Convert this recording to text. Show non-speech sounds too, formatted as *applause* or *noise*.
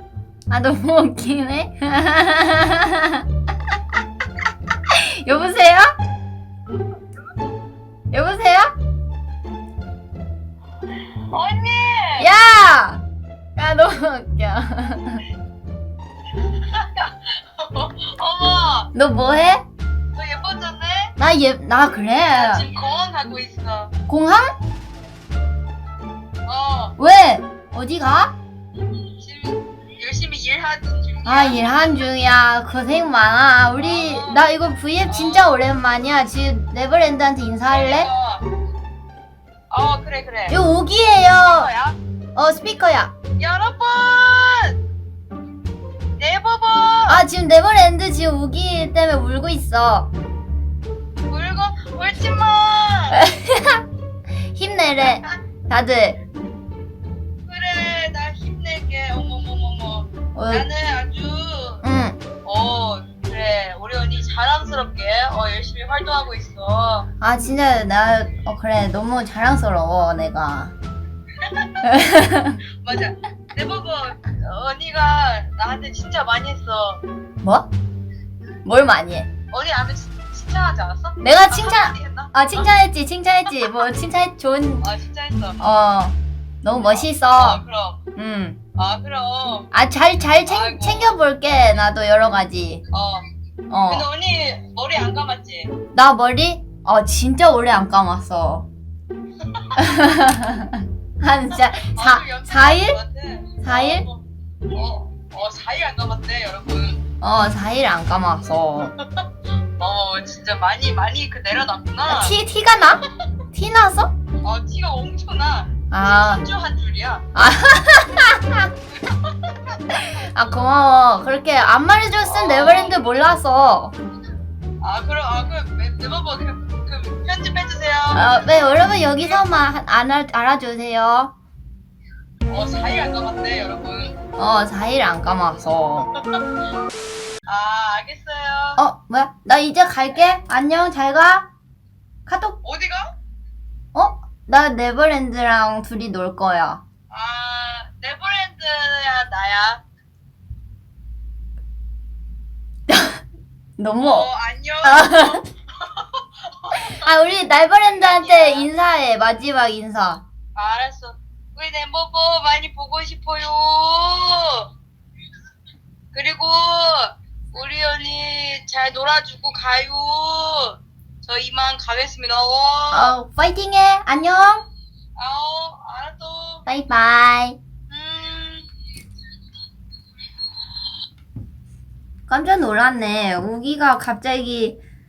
아, 너무 웃기네. *laughs* 여보세요? 여보세요? 언니! 야! 야, 너무 웃겨. *laughs* 어머! 너 뭐해? 너 예뻐졌네? 나 예, 나 나 그래. 지금 공원 가고 있어. 공항? 어, 왜? 어디 가? 아, 일하는 중이야. 고생 많아. 우리, 어. 나 이거 V앱 진짜 오랜만이야. 지금 네버랜드한테 인사할래? 어, 그래, 그래. 이거 오기예요. 뭐야? 어, 스피커야. 여러분! 네버버! 아, 지금 네버랜드 지금 오기 때문에 울고 있어. 울고, 울지 마! *laughs* 힘내래. 다들. 그래, 나 힘낼게. 어머머머머. 어, 나는 활동하고 있어. 아, 진짜, 나, 어, 그래. 너무 자랑스러워, 내가. *laughs* 맞아. 네버버, 언니가 나한테 진짜 많이 했어. 뭐? 뭘 많이 해? 언니 나한테 칭- 칭찬하지 않았어? 내가 아, 칭찬, 한마디 했나? 아, 칭찬했지, 칭찬했지. 뭐, 칭찬, 좋은, 아, 진짜 했어. 어, 너무 아, 멋있어. 그럼. 응. 아, 그럼. 아, 잘, 잘 챙, 아이고. 챙겨볼게. 나도 여러 가지. 어. 어. 근데 언니 머리 안 감았지? 나 머리? 어, 진짜 오래 안 감았어. *laughs* 한, 진짜, 사, 아, 좀 연습 사일 것 같아. 사일? 어, 어, 어, 4일 안 감았대, 여러분. 어, 4일 안 감았어. *laughs* 어, 진짜 많이, 많이 그 내려놨구나. 티, 티가 나? 티 나서? 어, 티가 엄청 나. 아, 한줄 한 줄이야. *laughs* 아, 고마워. 그렇게 안 말해줬으면 어. 네버랜드 몰랐어. 아, 그럼, 아, 그, 네버버, 그, 그, 편집해주세요. 어, 네, 여러분 여기서만 안 알, 알아주세요. 어, 4일 안 감았대, 여러분. 어, 4일 안 감았어. *laughs* 아, 알겠어요. 어, 뭐야? 나 이제 갈게. 안녕, 잘 가. 카톡, 어디가? 어? 나 네버랜드랑 둘이 놀 거야. 아, 네버랜드 야, 나야. *laughs* 너무. 어, 안녕. 아, *laughs* 우리 네버랜드한테 인사해. 마지막 인사. 알았어. 우리 네버버 많이 보고 싶어요. 그리고 우리 언니 잘 놀아주고 가요. 저 이만 가겠습니다. 어. 어, 파이팅해. 안녕. 아오, 알았어. 바이바이. 음. 깜짝 놀랐네. 우기가 갑자기